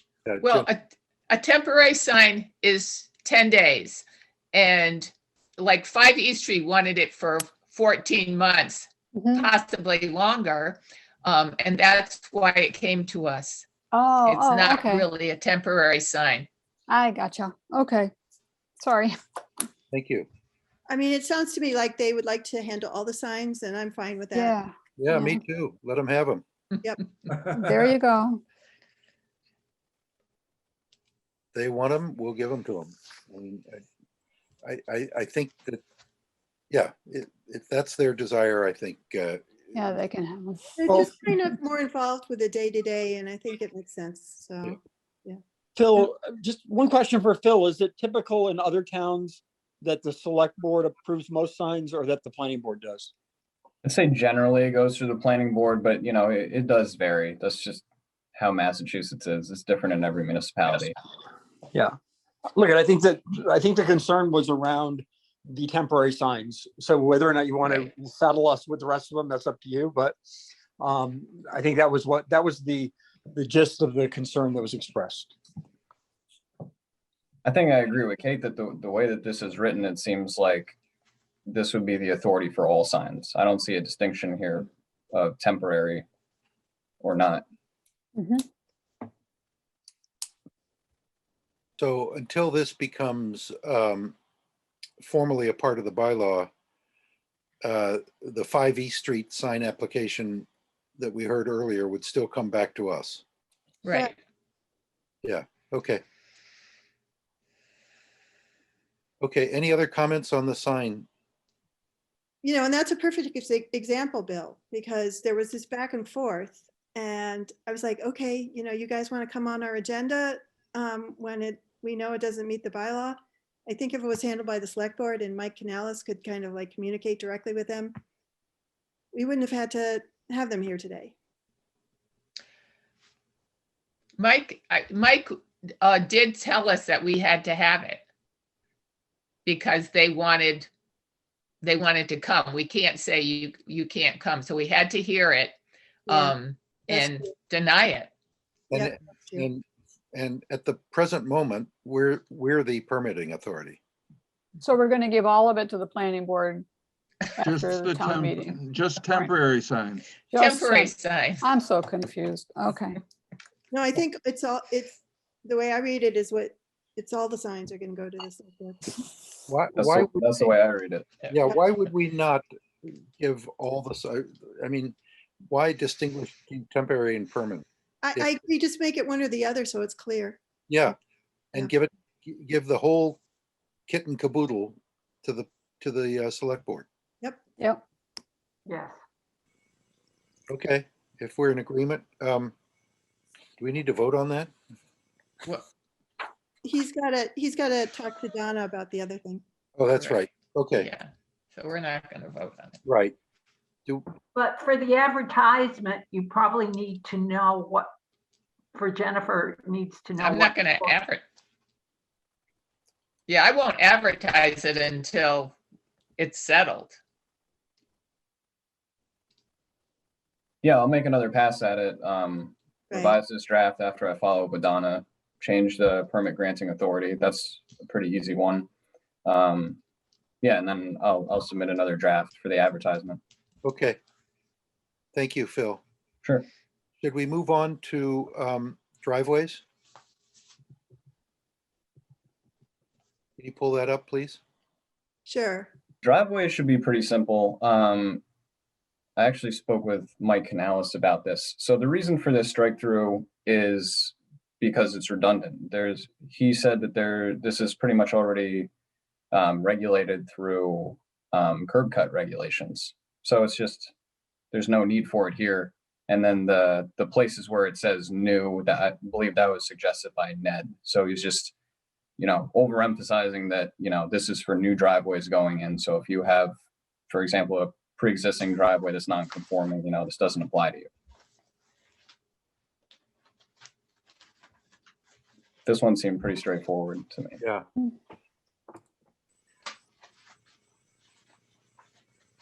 Yeah, Well, just- a, a temporary sign is ten days. And like Five East Street wanted it for fourteen months, Mhm. possibly longer. Um, and that's why it came to us. Oh, It's oh, not okay. really a temporary sign. I gotcha. Okay. Sorry. Thank you. I mean, it sounds to me like they would like to handle all the signs and I'm fine with that. Yeah, Yeah, me too. Let them have them. there you go. They want them, we'll give them to them. I mean, I- I, I, I think that, yeah, if, if that's their desire, I think, uh, Yeah, they can have them. They're Well- just kind of more involved with the day-to-day and I think it makes sense, Yeah. so. Phil, uh, just one question for Phil. Is it typical in other towns that the select board approves most signs or that the planning board does? I'd say generally it goes through the planning board, but you know, it, it does vary. That's just how Massachusetts is. It's different in every municipality. Look, I think that, I think the concern was around the temporary signs. So whether or not you want to Right. saddle us with the rest of them, that's up to you. But um, I think that was what, that was the, the gist of the concern that was expressed. I think I agree with Kate that the, the way that this is written, it seems like this would be the authority for all signs. I don't see a distinction here of temporary or not. Mm-hmm. so until this becomes, um, formally a part of the bylaw, uh, the five East Street sign application that we heard earlier would still come back to us. Right. Okay. Okay, any other comments on the sign? You know, and that's a perfect ex- example, Bill, because there was this back and forth. And I was like, okay, you know, you guys want to come on our agenda um, when it, we know it doesn't meet the bylaw. I think if it was handled by the select board and Mike Canales could kind of like communicate directly with them, we wouldn't have had to have them here today. Mike, I, Mike, uh, did tell us that we had to have it. Because they wanted, they wanted to come. We can't say you, you can't come. So we had to hear it, Yeah, um, that's and true. deny it. And- Yeah, that's true. And, and at the present moment, we're, we're the permitting authority. So we're gonna give all of it to the planning board Just after the the town meeting. temp, just All right. temporary signs. Just Temporary so- sign. I'm so confused. Okay. No, I think it's all, it's, the way I read it is what, it's all the signs are going to go to this. Why, That's, why, the- would- that's the way I read it. yeah, why would we not give all the, si- I mean, why distinguish between temporary and permanent? I, Yeah. I, we just make it one or the other so it's clear. Yeah, and Yeah. give it, gi- give the whole kit and caboodle to the, to the uh, select board. Yep. Okay, if we're in agreement, um, do we need to vote on that? He's gotta, he's gotta talk to Donna about the other thing. Oh, that's right. Correct. Okay, Yeah. So we're not gonna vote on it. right. Do, But for the advertisement, you probably need to know what, for Jennifer needs to know. I'm what- not gonna advert. Yeah, I won't advertise it until it's settled. Yeah, I'll make another pass at it. Um, Right? revise this draft after I follow up with Donna, change the permit granting authority. That's a pretty easy one. Um, yeah, and then I'll, I'll submit another draft for the advertisement. okay. Thank you, Phil. Sure. Should we move on to um, driveways? Can you pull that up, please? Sure. Driveways should be pretty simple. Um, I actually spoke with Mike Canales about this. So the reason for this strike through is because it's redundant. There's, he said that there, this is pretty much already um, regulated through um, curb cut regulations. So it's just, there's no need for it here. And then the, the places where it says new, that I believe that was suggested by Ned. So he's just, you know, overemphasizing that, you know, this is for new driveways going in. So if you have, for example, a pre-existing driveway that's non-conforming, you know, this doesn't apply to you. This one seemed pretty straightforward to me. Yeah.